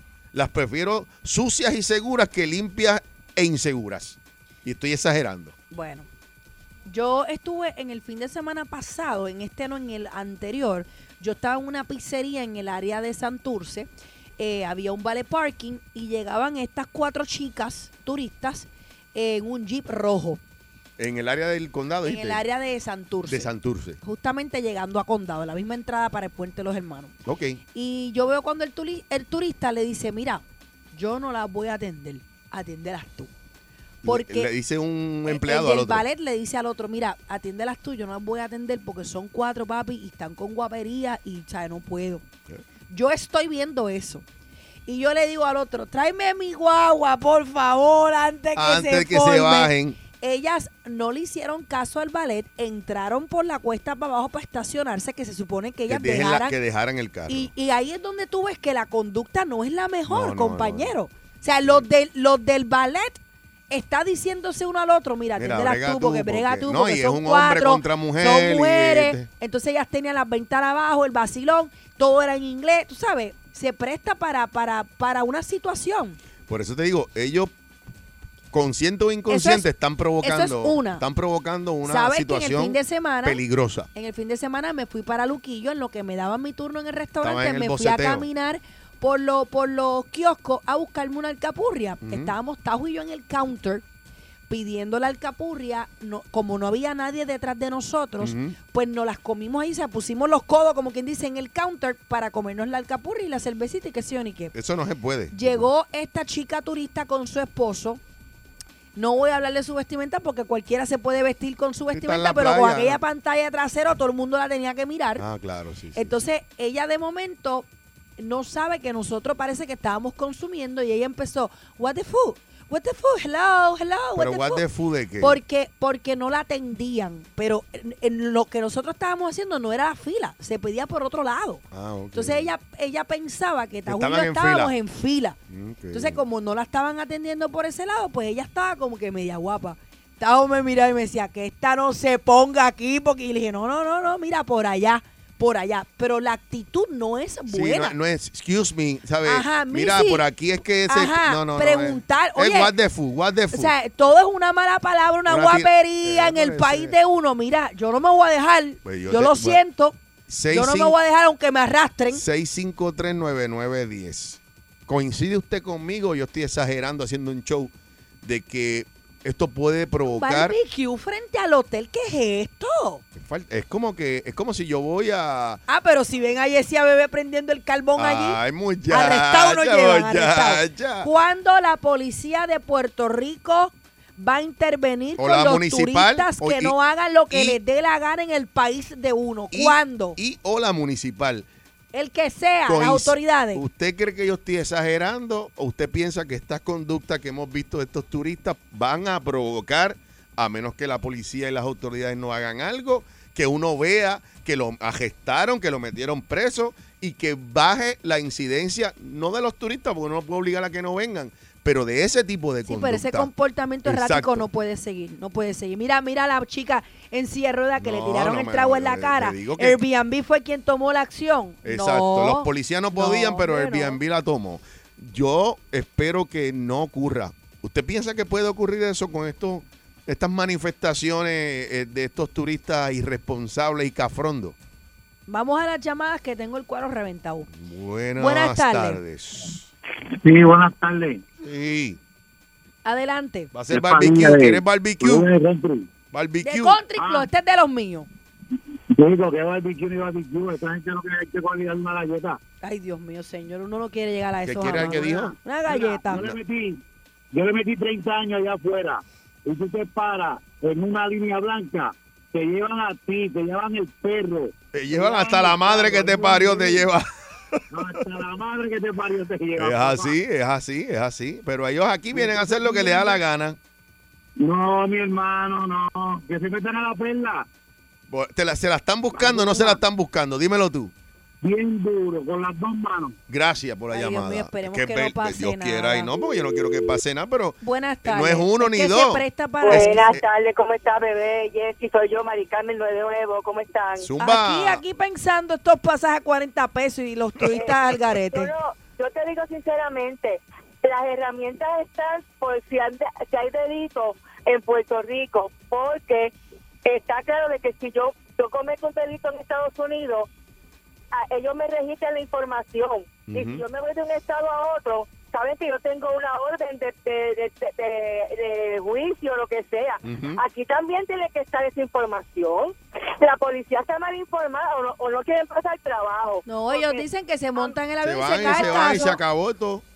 las prefiero sucias y seguras que limpias e inseguras. Y estoy exagerando. Bueno, yo estuve en el fin de semana pasado, en este no, en el anterior, yo estaba en una pizzería en el área de Santurce, eh, había un vale parking y llegaban estas cuatro chicas turistas en un jeep rojo, En el área del condado. en Ah, ¿viste? el área de Santurce, de Santurce. justamente llegando a Condado, la misma entrada para el Puente de los Hermanos. Ok. Y yo veo cuando el, tuli- el turista le dice, mira, yo no las voy a atender, atenderás tú. Porque le dice un Eh, el empleado del al otro. ballet le dice al otro, mira, atiéndelas tú, yo no las voy a atender porque son cuatro papi y están con guapería y sea, no puedo. Yo estoy viendo eso. Y yo le digo al otro, tráeme mi guagua, por favor, antes que, Antes se, que se forme". bajen. Ellas no le hicieron caso al ballet, entraron por la cuesta para abajo para estacionarse, que se supone que Que ellas dejen la- dejaran. que dejaran el carro. Y, y ahí es donde tú ves que la conducta no es la mejor, No, no, compañero. O sea, los, del los del ballet está diciéndose uno al otro, mira, Mira, atiéndelas brega tú, tú, porque brega tú, porque- no, porque y es son un hombre cuatro, contra mujer, son y mujeres. este- Entonces ellas tenían las ventanas abajo, el vacilón, todo era en inglés, tú sabes, se presta para, para, para una situación. Por eso te digo, ellos consciente o inconsciente Eso es- están provocando eso es una. están provocando una ¿Sabes que en el situación fin de semana peligrosa. En el fin de semana me fui para Luquillo, en lo que me daban mi turno en el restaurante, Estaba en el me fui a boceteo. caminar por, lo, por los kioscos a buscarme una alcapurria. Ujú. Estábamos Tajo y yo en el counter pidiendo la alcapurria, no, como no había nadie detrás de nosotros, Ujú. pues nos las comimos ahí, se pusimos los codos, como quien dice, en el counter para comernos la alcapurria y la cervecita y qué sé yo ni qué. Eso no se puede. Llegó esta chica turista con su esposo. No voy a hablar de su vestimenta porque cualquiera se puede vestir con su en vestimenta, la pero con playa, aquella ¿no? pantalla trasera todo el mundo la tenía que mirar. Ah, claro, sí. sí. Entonces, ella de momento no sabe que nosotros parece que estábamos consumiendo y ella empezó, what the food, what the food, hello, hello, Pero what the food de qué? Porque, porque no la atendían, pero en, en lo que nosotros estábamos haciendo no era la fila, se pedía por otro lado. Ah, ok. Entonces ella, ella pensaba que Tajú y yo estaban en estábamos fila. en fila. Ok. Entonces, como no la estaban atendiendo por ese lado, pues ella estaba como que media guapa. Tajo me miraba y me decía, que esta no se ponga aquí, porque y le dije, no, no, no, no, mira, por allá, por allá. Pero la actitud no es Sí, buena. no, no es, excuse me, ¿sabes? Ajá, Mira, Missy. por aquí es que ese, Ajá, no, no, no, preguntar, es, oye, es what the food, what the o food. sea, todo es una mala palabra, una, Una ti- guapería Eh, en el puede país ser. de uno. Mira, yo no me voy a dejar, Pues yo, yo te- lo bueno, siento, seis, yo no me cinco- voy a dejar aunque me arrastren. 6539910. ¿Coincide usted conmigo? Yo estoy exagerando haciendo un show de que esto puede provocar. Barbecue frente al hotel, ¿qué es esto? Fal- Es como que es como si yo voy a Ah, pero si ven a Jessie a bebé prendiendo el carbón allí. Ay, muchacha, Arrestado no llevan, muchacha. arrestado. ¿Cuándo la policía de Puerto Rico va a intervenir O con la los municipal, turistas o que y- no hagan lo que y- les dé la gana en el país de uno? y- ¿Cuándo? Y o la municipal. el que sea, las Coinc- autoridades. ¿Usted cree que yo estoy exagerando o usted piensa que estas conductas que hemos visto de estos turistas van a provocar, a menos que la policía y las autoridades no hagan algo, que uno vea que lo agestaron, que lo metieron preso y que baje la incidencia, no de los turistas, porque uno no puede obligar a que no vengan, pero de ese tipo de Sí, conductas. pero ese comportamiento errático Exacto. no puede seguir, no puede seguir. Mira, mira a la chica en silla de ruedas que le No, tiraron no el me- trago en no, la le- cara. le digo que- Airbnb fue quien tomó la acción. Exacto. No. Los policías no podían, pero el Airbnb la tomó. Yo espero que no ocurra. ¿Usted piensa que puede ocurrir eso con estos, estas manifestaciones eh, de estos turistas irresponsables y cafrondos? Vamos a las llamadas que tengo el cuadro reventado. Buenas, Buenas tardes. tardes. Sí, buenas tardes. Sí. Adelante. Va a ser barbecue. ¿Quieres barbecue? De Barbecue. Country Ah. Club, este es de los míos. Digo que barbecue ni barbecue, esa gente lo que hay que cualidad una galleta. Ay, Dios mío, señor, uno no quiere llegar a ¿Qué eso. quiere jamás. que dijo? Una galleta. Yo le metí, yo le metí 30 años allá afuera y tú te paras en una línea blanca, te llevan a ti, te llevan el perro. Te llevan hasta la madre que te parió, te lleva. Hasta la madre que te parió te Es llevan. así, es así, es así. Pero ellos aquí vienen a hacer lo que les da la gana. No, mi hermano, no. Que se metan a la perla Bo- Te la- se la están buscando o no se la están buscando. Dímelo tú. bien duro, con las dos manos. Gracias por la Ay, Dios mío, llamada. esperemos Es que pe- no pase Dios quiera y no, porque yo no quiero que pase nada, pero Buenas tardes. no es uno ni que dos. Se presta para Buenas tardes, ¿cómo está, bebé? Jessy, soy yo, Mari Carmen, lo de nuevo, ¿cómo están? Aquí, aquí pensando estos pasajes a 40 pesos y los turistas al garete. No, yo te digo sinceramente, las herramientas están por si, han de- si hay delito en Puerto Rico, porque está claro de que si yo, yo cometo un delito en Estados Unidos, a- ellos me registran la información. Y si Ujú. yo me voy de un estado a otro, saben que yo tengo una orden de, de- de- de- de juicio, lo que sea. Ujú. Aquí también tiene que estar esa información. La policía está mal informada o no, o no quieren pasar trabajo. No, ellos Porque- dicen que se montan en el se avión y van se y cae se el van y caso. se acabó todo.